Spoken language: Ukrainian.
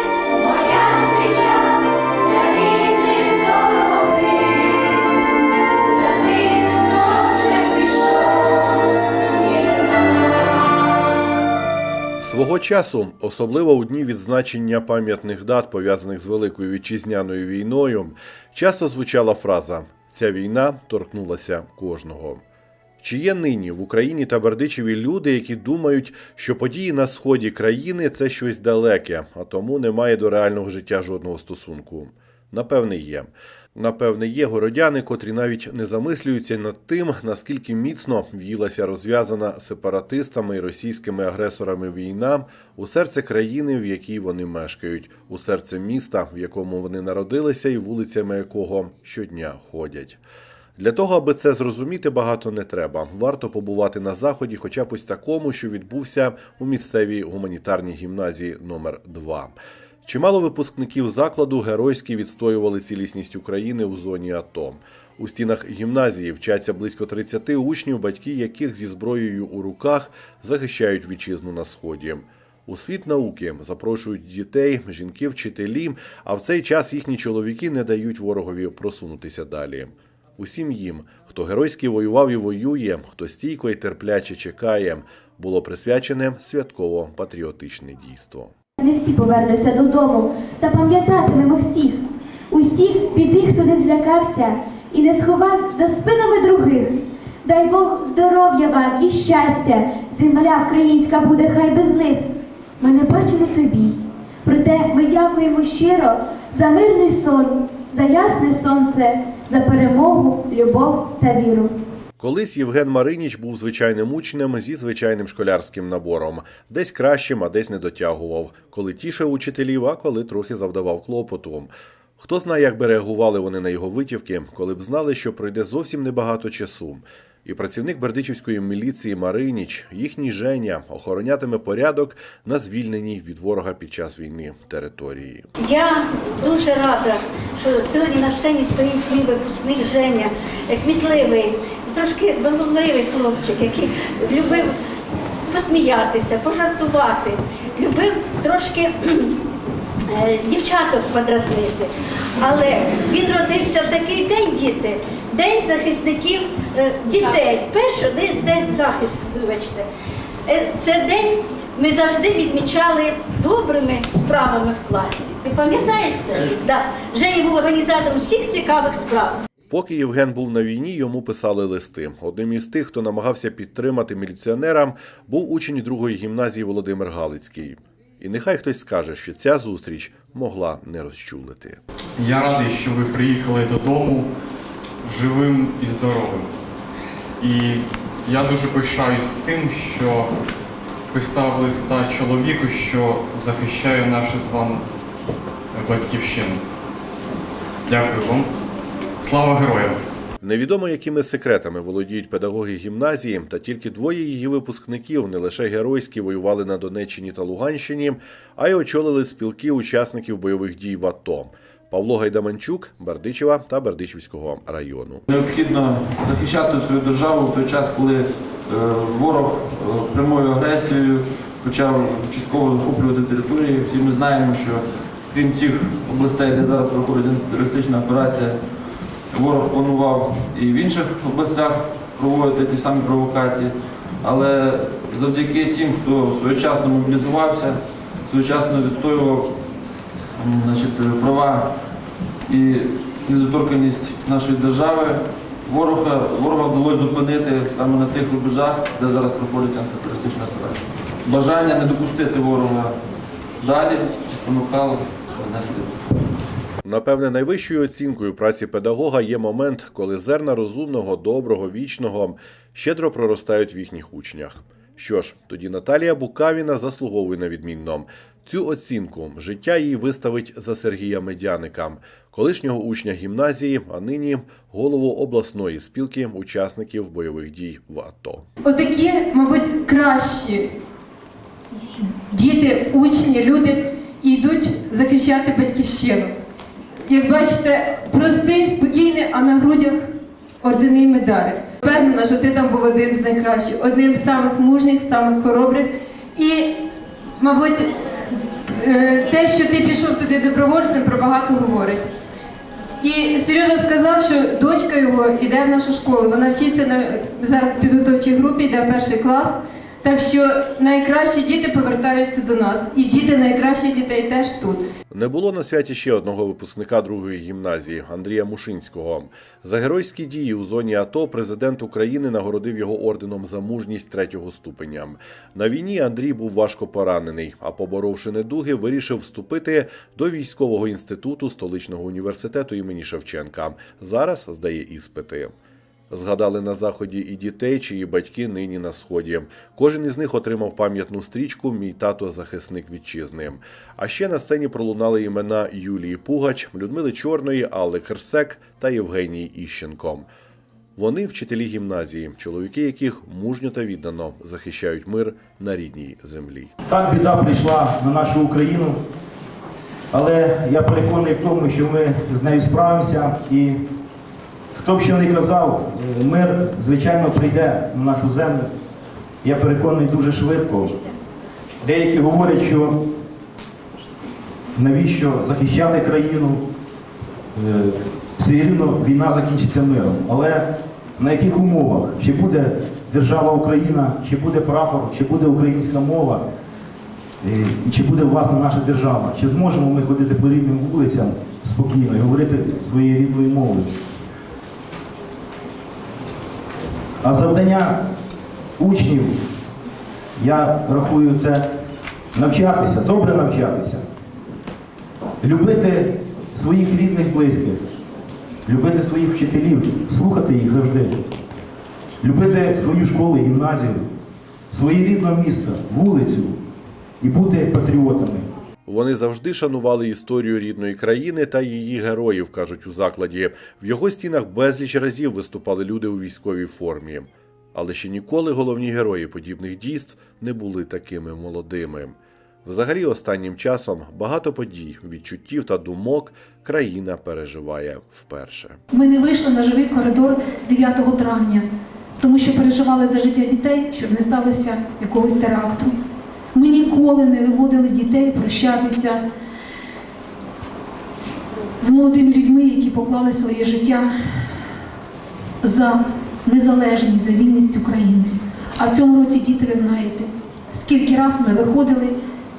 Свого часу, особливо у дні відзначення пам'ятних дат, пов'язаних з Великою вітчизняною війною, часто звучала фраза Ця війна торкнулася кожного. Чи є нині в Україні та Бердичеві люди, які думають, що події на сході країни це щось далеке, а тому немає до реального життя жодного стосунку? Напевне, є. Напевне, є городяни, котрі навіть не замислюються над тим, наскільки міцно в'їлася розв'язана сепаратистами і російськими агресорами війна у серце країни, в якій вони мешкають, у серце міста, в якому вони народилися, і вулицями якого щодня ходять. Для того, аби це зрозуміти, багато не треба. Варто побувати на заході, хоча б ось такому, що відбувся у місцевій гуманітарній гімназії номер 2 Чимало випускників закладу геройськи відстоювали цілісність України у зоні АТО. У стінах гімназії вчаться близько 30 учнів, батьки яких зі зброєю у руках захищають вітчизну на сході. У світ науки запрошують дітей, жінки, вчителі, а в цей час їхні чоловіки не дають ворогові просунутися далі. Усім їм, хто геройськи воював і воює, хто стійко і терпляче чекає, було присвячене святково-патріотичне дійство. Не всі повернуться додому, та пам'ятатимемо всіх, усіх біди, хто не злякався і не сховав за спинами других. Дай Бог здоров'я вам і щастя, земля українська буде хай без них. Ми не бачили тобі, проте ми дякуємо щиро за мирний сон, за ясне сонце, за перемогу, любов та віру. Колись Євген Мариніч був звичайним учнем зі звичайним школярським набором, десь кращим, а десь не дотягував, коли тішив учителів, а коли трохи завдавав клопоту. Хто знає, як би реагували вони на його витівки, коли б знали, що пройде зовсім небагато часу. І працівник Бердичівської міліції Мариніч, їхній Женя, охоронятиме порядок на звільненій від ворога під час війни території. Я дуже рада, що сьогодні на сцені стоїть мій випускник Женя, кмітливий, трошки баловливий хлопчик, який любив посміятися, пожартувати, любив трошки е, дівчаток подразнити. Але він родився в такий день, діти, день захисників е, дітей. Перший день, захисту, вибачте. Е, Це день ми завжди відмічали добрими справами в класі. Ти пам'ятаєш це? Да. Женя був організатором всіх цікавих справ. Поки Євген був на війні, йому писали листи. Одним із тих, хто намагався підтримати міліціонера, був учень другої гімназії Володимир Галицький. І нехай хтось скаже, що ця зустріч могла не розчулити. Я радий, що ви приїхали додому живим і здоровим. І я дуже пишаюсь тим, що писав листа чоловіку, що захищає нашу з вами батьківщину. Дякую вам. Слава героям! Невідомо, якими секретами володіють педагоги гімназії, та тільки двоє її випускників не лише геройськи воювали на Донеччині та Луганщині, а й очолили спілки учасників бойових дій в АТО. Павло Гайдаманчук, Бердичева та Бердичівського району. Необхідно захищати свою державу в той час, коли е, ворог е, прямою агресією почав частково захоплювати території. Всі ми знаємо, що крім цих областей, де зараз проходить терористична операція, ворог планував і в інших областях проводити ті самі провокації. Але завдяки тим, хто своєчасно мобілізувався, своєчасно відстоював значить, права і недоторканність нашої держави. Ворога, ворога вдалося зупинити саме на тих рубежах, де зараз проходить антитерористична операція. Бажання не допустити ворога далі спонукало мене туди. Напевне, найвищою оцінкою праці педагога є момент, коли зерна розумного, доброго, вічного щедро проростають в їхніх учнях. Що ж, тоді Наталія Букавіна заслуговує на відмінно. Цю оцінку життя їй виставить за Сергія Медяника, колишнього учня гімназії, а нині голову обласної спілки учасників бойових дій в АТО. Отакі, мабуть, кращі діти, учні, люди йдуть захищати батьківщину. Як бачите, простий, спокійний, а на грудях ордени і медалі. Впевнена, що ти там був один з найкращих, одним з самих мужніх, самих хоробрих. І, мабуть, е, те, що ти пішов туди добровольцем, про багато говорить. І Сережа сказав, що дочка його йде в нашу школу. Вона вчиться на зараз в підготовчій групі, йде в перший клас. Так що найкращі діти повертаються до нас, і діти найкращих дітей теж тут. Не було на святі ще одного випускника другої гімназії Андрія Мушинського. За геройські дії у зоні АТО президент України нагородив його орденом за мужність третього ступеня. На війні Андрій був важко поранений, а поборовши недуги, вирішив вступити до військового інституту столичного університету імені Шевченка. Зараз здає іспити. Згадали на заході і дітей, чиї батьки нині на сході. Кожен із них отримав пам'ятну стрічку Мій тато захисник вітчизни. А ще на сцені пролунали імена Юлії Пугач, Людмили Чорної, Алли Керсек та Євгенії Іщенко. Вони вчителі гімназії, чоловіки яких мужньо та віддано захищають мир на рідній землі. Так біда прийшла на нашу Україну, але я переконаний в тому, що ми з нею справимося і хто б що не казав, е, мир, звичайно, прийде на нашу землю. Я переконаний дуже швидко. Деякі говорять, що навіщо захищати країну, Е, все рівно війна закінчиться миром. Але на яких умовах? Чи буде держава Україна, чи буде прапор, чи буде українська мова? Е, І чи буде власне наша держава? Чи зможемо ми ходити по рідним вулицям спокійно і говорити своєю рідною мовою? А завдання учнів, я рахую, це навчатися, добре навчатися, любити своїх рідних близьких, любити своїх вчителів, слухати їх завжди, любити свою школу, гімназію, своє рідне місто, вулицю і бути патріотами. Вони завжди шанували історію рідної країни та її героїв, кажуть у закладі. В його стінах безліч разів виступали люди у військовій формі. Але ще ніколи головні герої подібних дійств не були такими молодими. Взагалі, останнім часом багато подій, відчуттів та думок країна переживає вперше. Ми не вийшли на живий коридор 9 травня, тому що переживали за життя дітей, щоб не сталося якогось теракту. Ніколи не виводили дітей прощатися з молодими людьми, які поклали своє життя за незалежність, за вільність України. А в цьому році, діти, ви знаєте, скільки раз ми виходили